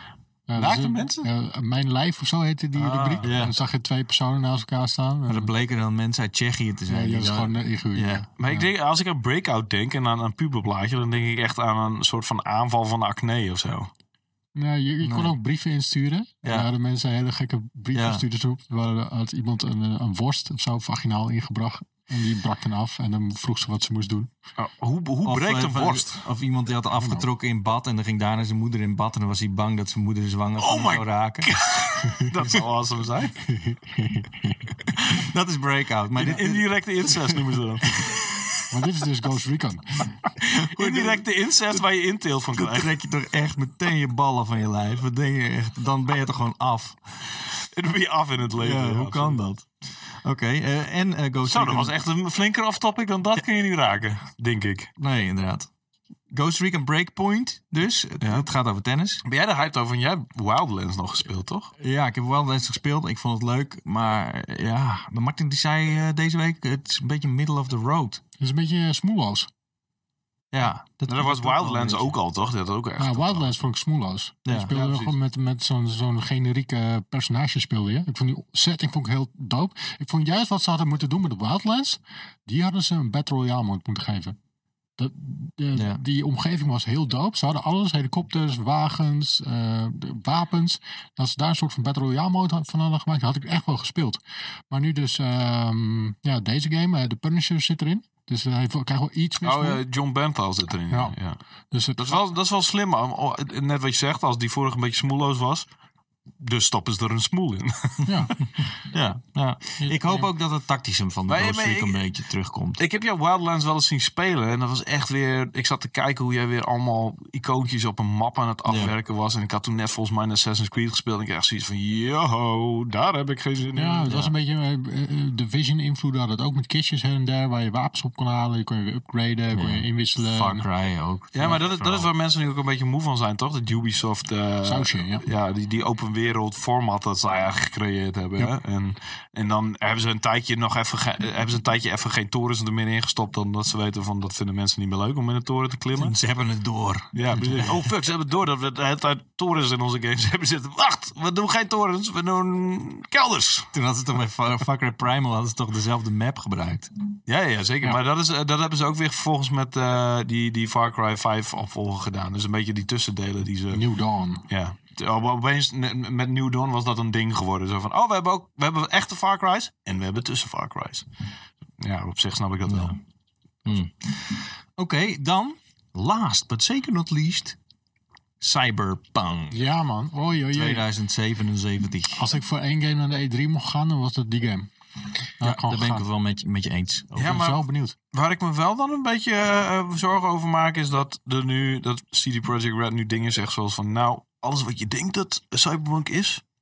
Ja, Naakte dus, eh, mensen? eh, mijn lijf of zo heette die Ah, rubriek. ja. En dan zag je twee personen naast elkaar staan. Maar En, dat bleken dan mensen uit Tsjechië te ja, zijn. die die was dan- gewoon eh, een figuur. Ja. Ja. Maar ik denk, als ik aan breakout denk en aan een puberblaadje, dan denk ik echt aan een soort van aanval van acne of zo. Ja, je, je kon Nee. ook brieven insturen. En Ja. daar hadden mensen hele gekke brieven Ja. gestuurd. Dus waar had iemand een, eh, een worst of zo vaginaal ingebracht. En die brak dan af. En dan vroeg ze wat ze moest doen. hoe hoe breekt eh, een van- worst? Of iemand die had afgetrokken in bad en dan ging daarna zijn moeder in bad en dan was hij bang dat zijn moeder zwanger Oh van hem my zou raken. Dat zou awesome zijn. Dat is breakout. Maar dit, Indirecte incest noemen ze dat. Maar dit is dus Ghost Recon. Indirecte incest waar je inteelt van dan krijgt. trek je toch echt meteen je ballen van je lijf. Wat denk je echt? Dan ben je toch gewoon af. En dan ben je af in het leven. Ja, hoe kan dat? Oké, eh, en eh Ghost Zo, dat Recon... was echt een flinker off-topic dan dat kun je niet raken, denk ik. Nee, inderdaad. Ghost Recon Breakpoint, dus. Het- Het gaat over tennis. Ben jij er hyped over? Jij hebt Wildlands nog gespeeld, toch? Ja, ik heb wel eens gespeeld. Ik vond het leuk. Maar eh, ja, de Martin die zei eh, deze week, het is een beetje middle of the road. Het is een beetje eh, smoelloos. Ja, Nou, dat was wel een Wildlands beetje. ook al, toch? Dat had ook echt. Ja, Nou, Wildlands vond ik smoelloos. Ja, je speelde ja, precies. gewoon met, met zo'n zo'n generieke personage speelde je. Ik vond die setting vond ik heel dope. Ik vond juist wat ze hadden moeten doen met de Wildlands. Die hadden ze een Battle Royale mode moeten geven. Dat, de- Ja. Die omgeving was heel dope. Ze hadden alles, helikopters, wagens, eh, de- wapens. Dat ze daar een soort van Battle Royale mode had- van hadden gemaakt, had ik echt wel gespeeld. Maar nu dus, ehm, ja, deze game, eh, de Punisher zit erin. Dus hij krijgt wel iets meer Oh smoel. ja, John Benthal zit erin. Ja. ja. Dus het Dat is wel, dat is wel slim. om- om- Net wat je zegt, als die vorige een beetje smoelloos was. Dus stoppen ze er een smoel in. Ja. Ja. ja. Ik hoop ook dat het tactischem van de Maar- Ghost maar Freak ik- een beetje terugkomt. Ik heb jou Wildlands wel eens zien spelen. En dat was echt weer. Ik zat te kijken hoe jij weer allemaal icoontjes op een map aan het afwerken was. En ik had toen net volgens mij een Assassin's Creed gespeeld. En ik had echt zoiets van: yo, daar heb ik geen zin in. Ja, het was een beetje eh, eh, de vision invloed had het ook met kistjes her en der waar je wapens op kon halen, die kon je weer upgraden, kon je inwisselen. Far Cry ook. Ja, maar dat, is- dat is waar mensen nu ook een beetje moe van zijn, toch? Dat Ubisoft. eh, Sausje, ja. die, die open wereld format dat zij eigenlijk gecreëerd hebben. hè. En, en dan hebben ze een tijdje nog even, ge- hebben ze een tijdje even geen torens er meer ingestopt. Omdat ze weten van dat vinden mensen niet meer leuk om in een toren te klimmen. Ze hebben het door. Ja, precies. Oh fuck, ze hebben door dat we de hele tijd torens in onze games hebben zitten. Wacht, we doen geen torens, we doen kelders. Toen hadden ze toch met Far Far Cry Primal hadden ze toch dezelfde map gebruikt. Ja, ja zeker. Ja. Maar dat, is, eh, dat hebben ze ook weer vervolgens met eh, die, die Far Cry 5 opvolger gedaan. Dus een beetje die tussendelen die ze... New Dawn. Ja. Op- Opeens ne- met New Dawn was dat een ding geworden. Zo van, oh, we hebben ook we hebben echte Far Cry's en we hebben tussen Far Cry's. Ja, op zich snap ik dat wel. Oké, dan last but zeker not least Cyberpunk Ja man, oei oei, oei. 2077. Als ik voor één game naar de E3 mocht gaan, dan was dat die game. Nou, Ja, oh, daar ben ik het wel. wel met, je- met je eens. over. Ja, Ik ben maar- zo benieuwd. Waar ik me wel dan een beetje eh, zorgen over maak, is dat, er nu, dat CD Projekt Red nu dingen zegt zoals van... Nou, alles wat je denkt dat Cyberpunk is,